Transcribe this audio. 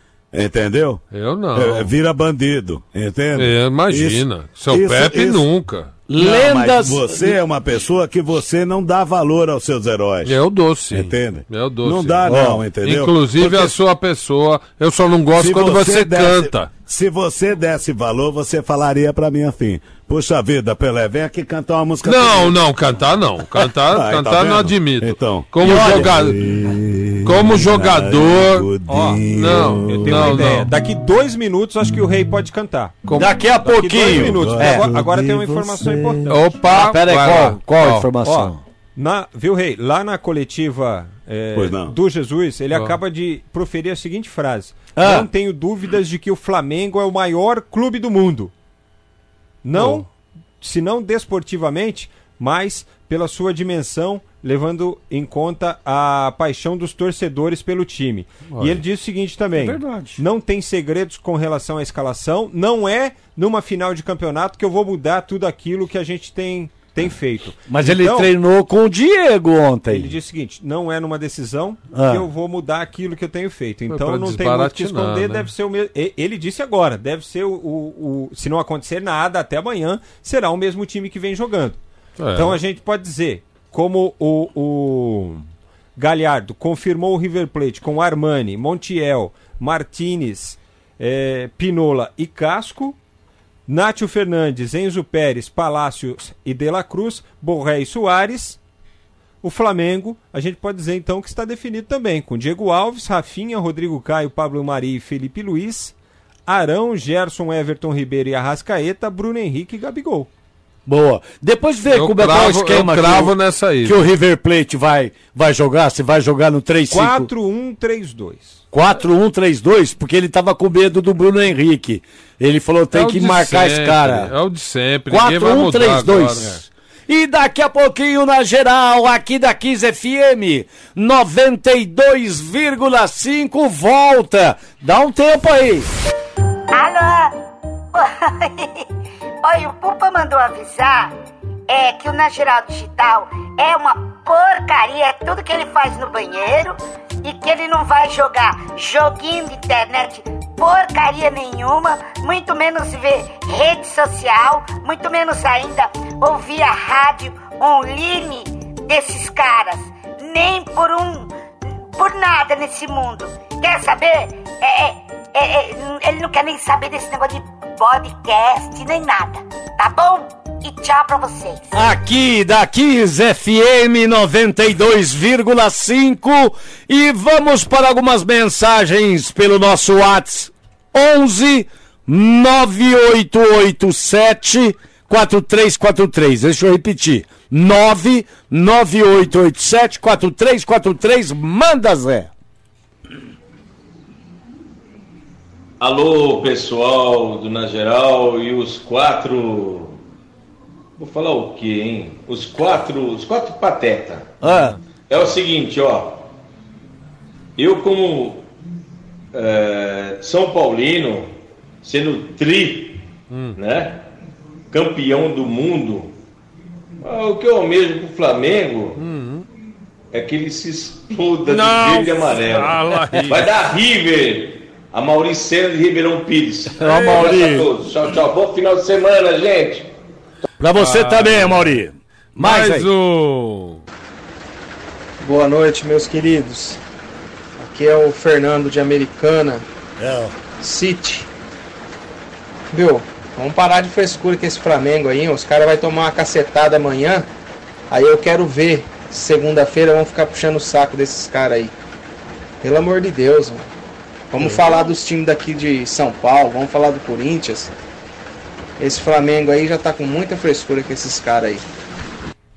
entendeu? Eu não. Eh, vira bandido, entende? É, imagina. seu Pepe nunca. Lendas. você é uma pessoa que você não dá valor aos seus heróis. Eu dou sim. Entende? Eu dou Não sim. dá, não, Ó, entendeu? Inclusive a sua pessoa. Eu só não gosto Se quando você, desse- canta. Se você desse valor, você falaria pra mim assim: Puxa vida, Pelé, vem aqui cantar uma música. Não, comigo." não, cantar não. Cantar, Ah, cantar tá não vendo? admito. Então. Como, E olha- joga- como jogador. Ó, não, eu tenho não, uma ideia. não. Daqui dois minutos, acho que o rei pode cantar. Daqui a dois pouquinho. minutos. É. Agora, agora tem uma informação importante. Opa, Ah, pera aí, vai qual- lá. qual a informação? Ó, na, viu, rei? Lá na coletiva é, Pois não. do Jesus, ele Ó. acaba de proferir a seguinte frase: Ah. Não tenho dúvidas de que o Flamengo é o maior clube do mundo. Não, se não desportivamente, mas pela sua dimensão, levando em conta a paixão dos torcedores pelo time. Olha. E ele diz o seguinte também: É verdade. não tem segredos com relação à escalação, não é numa final de campeonato que eu vou mudar tudo aquilo que a gente tem, tem feito. Mas ele Então, treinou com o Diego ontem. Ele diz o seguinte: não é numa decisão Ah. que eu vou mudar aquilo que eu tenho feito. Então pra não tem muito o que desbaratinar, esconder, né? deve ser o mesmo. e- Ele disse agora, deve ser o, o- o- Se não acontecer nada até amanhã, será o mesmo time que vem jogando. É. Então a gente pode dizer, como o, o Galhardo confirmou o River Plate com Armani, Montiel, Martinez, eh, Pinola e Casco. Nátio Fernandes, Enzo Pérez, Palácios e De La Cruz, Borré e Soares. O Flamengo, a gente pode dizer então que está definido também, com Diego Alves, Rafinha, Rodrigo Caio, Pablo Mari e Felipe Luiz, Arão, Gerson, Everton Ribeiro e Arrascaeta, Bruno Henrique e Gabigol. Boa. Depois vê Eu como é qual é o cravo- esquema eu cravo que o, nessa aí. que o River Plate vai, vai jogar, se vai jogar no 3-5. 4-1-3-2. 4-1-3-2, porque ele tava com medo do Bruno Henrique. Ele falou, tem É o que de marcar esse sempre, cara. É o de sempre. ninguém vai mudar agora. né? 4132. E daqui a pouquinho na geral, aqui da 15 FM, 92,5 volta. Dá um tempo aí. Alô? Oi. Oi, o Pupa mandou avisar é, que o Na Geral Digital é uma porcaria, é tudo que ele faz no banheiro e que ele não vai jogar joguinho de internet porcaria nenhuma, muito menos ver rede social, muito menos ainda ouvir a rádio online desses caras, nem por um por nada nesse mundo. Quer saber? É, é, é, é, ele não quer nem saber desse negócio de podcast nem nada. Tá bom? E tchau pra vocês. Aqui da 15 FM 92,5 e vamos para algumas mensagens pelo nosso Whats 11 9887 4343. Deixa eu repetir. 99887 4343. Manda, Zé. Alô, pessoal do Na Geral e os quatro. Vou falar o quê, hein? Os quatro. Os quatro pateta. Ah. É o seguinte, ó. Eu, como eh, São Paulino, sendo tri, Hum. né? Campeão do mundo, ah, o que eu almejo pro Flamengo é que ele se exploda Não de verde e amarelo. fala isso. Vai dar River! A Mauricena de Ribeirão Pires. Ó, Mauri. Tchau, tchau. Bom final de semana, gente. Pra você Ah. também, É, Mauri. Mais, aí. um. Boa noite, meus queridos. Aqui é o Fernando de Americana. City. Viu? Vamos parar de frescura com esse Flamengo aí. Os caras vão tomar uma cacetada amanhã. Aí eu quero ver. Segunda-feira vão ficar puxando o saco desses caras aí. Pelo amor de Deus, mano. Vamos É. falar dos times daqui de São Paulo, vamos falar do Corinthians. Esse Flamengo aí já tá com muita frescura com esses caras aí.